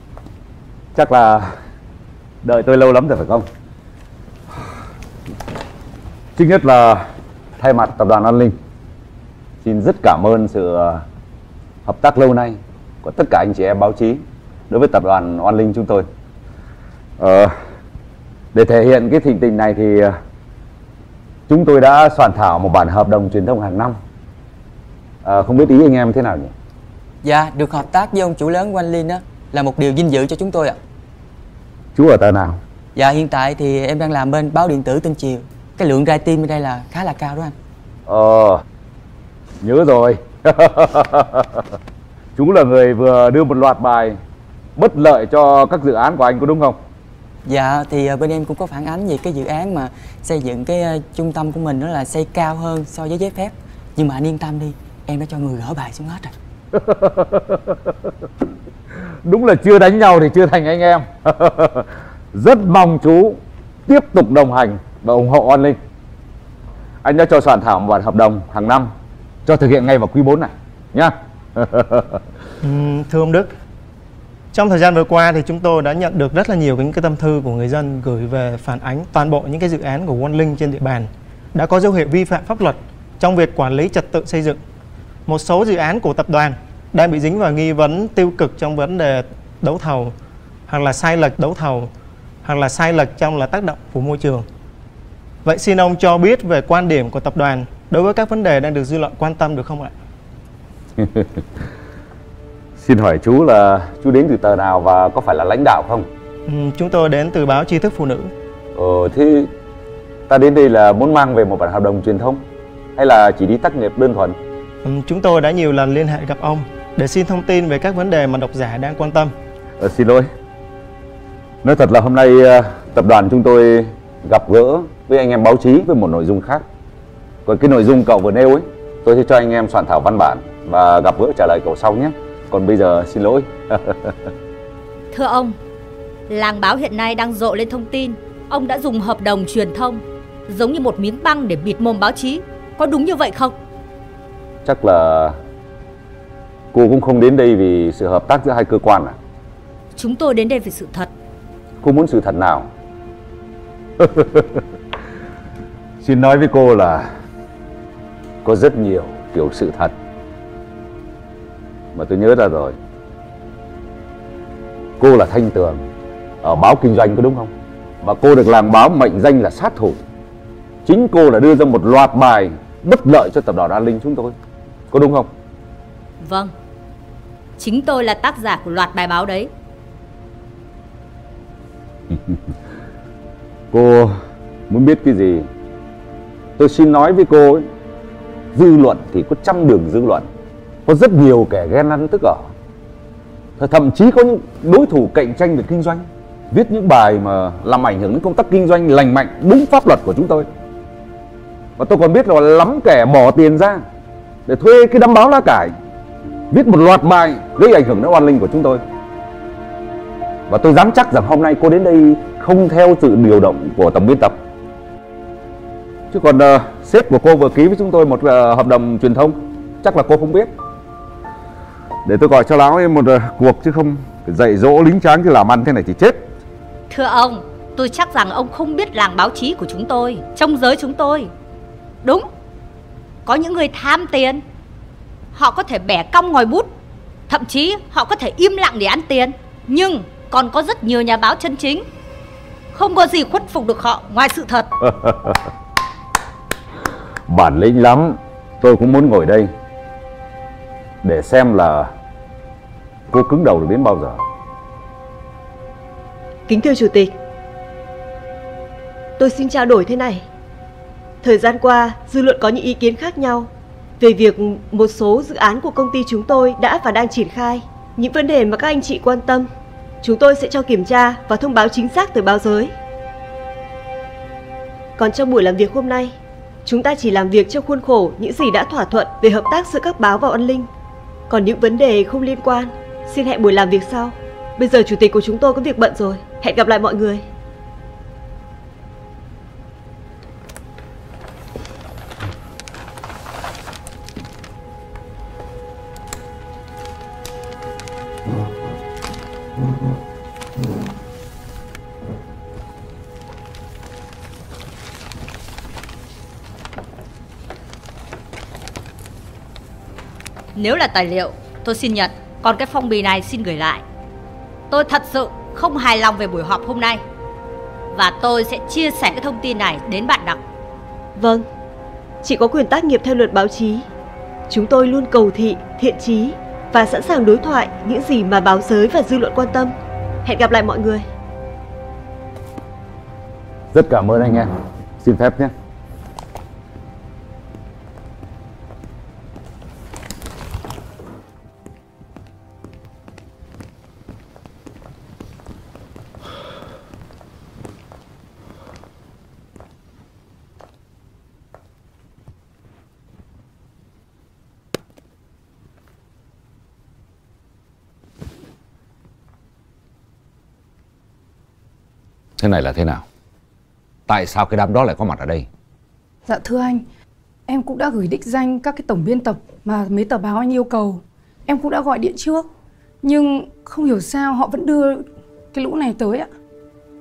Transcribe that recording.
Chắc là đợi tôi lâu lắm rồi phải không? Trước nhất là thay mặt tập đoàn An Linh Xin rất cảm ơn sự ờ, hợp tác lâu nay của tất cả anh chị em báo chí đối với tập đoàn An Linh chúng tôi. Ờ, để thể hiện cái thịnh tình này thì ờ, chúng tôi đã soạn thảo một bản hợp đồng truyền thông hàng năm. à, không biết ý anh em thế nào nhỉ? Dạ, được hợp tác với ông chủ lớn Quanh Linh á là một điều vinh dự cho chúng tôi ạ. Chú ở tờ nào? Dạ, hiện tại thì em đang làm bên báo điện tử Tinh Chiều. Cái lượng ra tim bên đây là khá là cao đó anh. Ờ, nhớ rồi. chú là người vừa đưa một loạt bài bất lợi cho các dự án của anh có đúng không? Dạ, thì ờ, bên em cũng có phản ánh về cái dự án mà xây dựng cái ờ, trung tâm của mình đó là xây cao hơn so với giấy phép. Nhưng mà anh yên tâm đi, em đã cho người gỡ bài xuống hết rồi. Đúng là chưa đánh nhau thì chưa thành anh em. Rất mong chú tiếp tục đồng hành và ủng hộ An Linh. Anh đã cho soạn thảo một bản hợp đồng hàng năm cho thực hiện ngay vào quý 4 này nhá. Ừ, thưa ông Đức, trong thời gian vừa qua thì chúng tôi đã nhận được rất là nhiều những cái tâm thư của người dân gửi về phản ánh toàn bộ những cái dự án của One Link trên địa bàn đã có dấu hiệu vi phạm pháp luật trong việc quản lý trật tự xây dựng. Một số dự án của tập đoàn đang bị dính vào nghi vấn tiêu cực trong vấn đề đấu thầu hoặc là sai lệch đấu thầu hoặc là sai lệch trong là tác động của môi trường. Vậy xin ông cho biết về quan điểm của tập đoàn đối với các vấn đề đang được dư luận quan tâm được không ạ? Xin hỏi chú là chú đến từ tờ nào và có phải là lãnh đạo không? Ừm, Chúng tôi đến từ báo tri thức phụ nữ. Ờ thế ta đến đây là muốn mang về một bản hợp đồng truyền thông hay là chỉ đi tác nghiệp đơn thuần? Ừm, Chúng tôi đã nhiều lần liên hệ gặp ông để xin thông tin về các vấn đề mà độc giả đang quan tâm. Ờ, xin lỗi. Nói thật là hôm nay ờ, tập đoàn chúng tôi gặp gỡ với anh em báo chí với một nội dung khác. Còn cái nội dung cậu vừa nêu ấy, tôi sẽ cho anh em soạn thảo văn bản và gặp gỡ trả lời cậu sau nhé. Còn bây giờ xin lỗi. Thưa ông, làng báo hiện nay đang rộ lên thông tin ông đã dùng hợp đồng truyền thông giống như một miếng băng để bịt mồm báo chí. Có đúng như vậy không? Chắc là cô cũng không đến đây vì sự hợp tác giữa hai cơ quan à? Chúng tôi đến đây vì sự thật. Cô muốn sự thật nào? Xin nói với cô là có rất nhiều kiểu sự thật mà tôi nhớ ra rồi. Cô là Thanh Tường ở báo kinh doanh có đúng không? Và cô được làng báo mệnh danh là sát thủ. Chính cô là đưa ra một loạt bài bất lợi cho tập đoàn An Linh chúng tôi. Có đúng không? Vâng. Chính tôi là tác giả của loạt bài báo đấy. Cô muốn biết cái gì? Tôi xin nói với cô ấy, dư luận thì có trăm đường dư luận. Có rất nhiều kẻ ghen ăn tức ở. Th- Thậm chí có những đối thủ cạnh tranh về kinh doanh viết những bài mà làm ảnh hưởng đến công tác kinh doanh lành mạnh đúng pháp luật của chúng tôi. Và tôi còn biết là lắm kẻ bỏ tiền ra để thuê cái đám báo lá cải viết một loạt bài gây ảnh hưởng đến oan linh của chúng tôi. Và tôi dám chắc rằng hôm nay cô đến đây không theo sự điều động của tổng biên tập. Chứ còn uh, sếp của cô vừa ký với chúng tôi một uh, hợp đồng truyền thông, chắc là cô không biết. Để tôi gọi cho lão ấy một uh, cuộc chứ không phải dạy dỗ lính tráng chứ làm ăn thế này thì chết. Thưa ông, tôi chắc rằng ông không biết làng báo chí của chúng tôi, trong giới chúng tôi. Đúng, có những người tham tiền. Họ có thể bẻ cong ngòi bút, thậm chí họ có thể im lặng để ăn tiền. Nhưng còn có rất nhiều nhà báo chân chính. Không có gì khuất phục được họ ngoài sự thật. Bản lĩnh lắm, tôi cũng muốn ngồi đây để xem là cô cứng đầu được đến bao giờ. Kính thưa Chủ tịch, tôi xin trao đổi thế này. Thời gian qua, dư luận có những ý kiến khác nhau về việc một số dự án của công ty chúng tôi đã và đang triển khai. Những vấn đề mà các anh chị quan tâm, chúng tôi sẽ cho kiểm tra và thông báo chính xác tới báo giới. Còn trong buổi làm việc hôm nay, chúng ta chỉ làm việc trong khuôn khổ những gì đã thỏa thuận về hợp tác giữa các báo và An Linh. Còn những vấn đề không liên quan, xin hẹn buổi làm việc sau. Bây giờ chủ tịch của chúng tôi có việc bận rồi. Hẹn gặp lại mọi người. Nếu là tài liệu, tôi xin nhận, còn cái phong bì này xin gửi lại. Tôi thật sự không hài lòng về buổi họp hôm nay. Và tôi sẽ chia sẻ cái thông tin này đến bạn đọc. Vâng, chị có quyền tác nghiệp theo luật báo chí. Chúng tôi luôn cầu thị, thiện chí và sẵn sàng đối thoại những gì mà báo giới và dư luận quan tâm. Hẹn gặp lại mọi người. Rất cảm ơn anh em. Xin phép nhé. Thế này là thế nào? Tại sao cái đám đó lại có mặt ở đây? Dạ thưa anh, em cũng đã gửi đích danh các cái tổng biên tập mà mấy tờ báo anh yêu cầu. Em cũng đã gọi điện trước, nhưng không hiểu sao họ vẫn đưa cái lũ này tới ạ.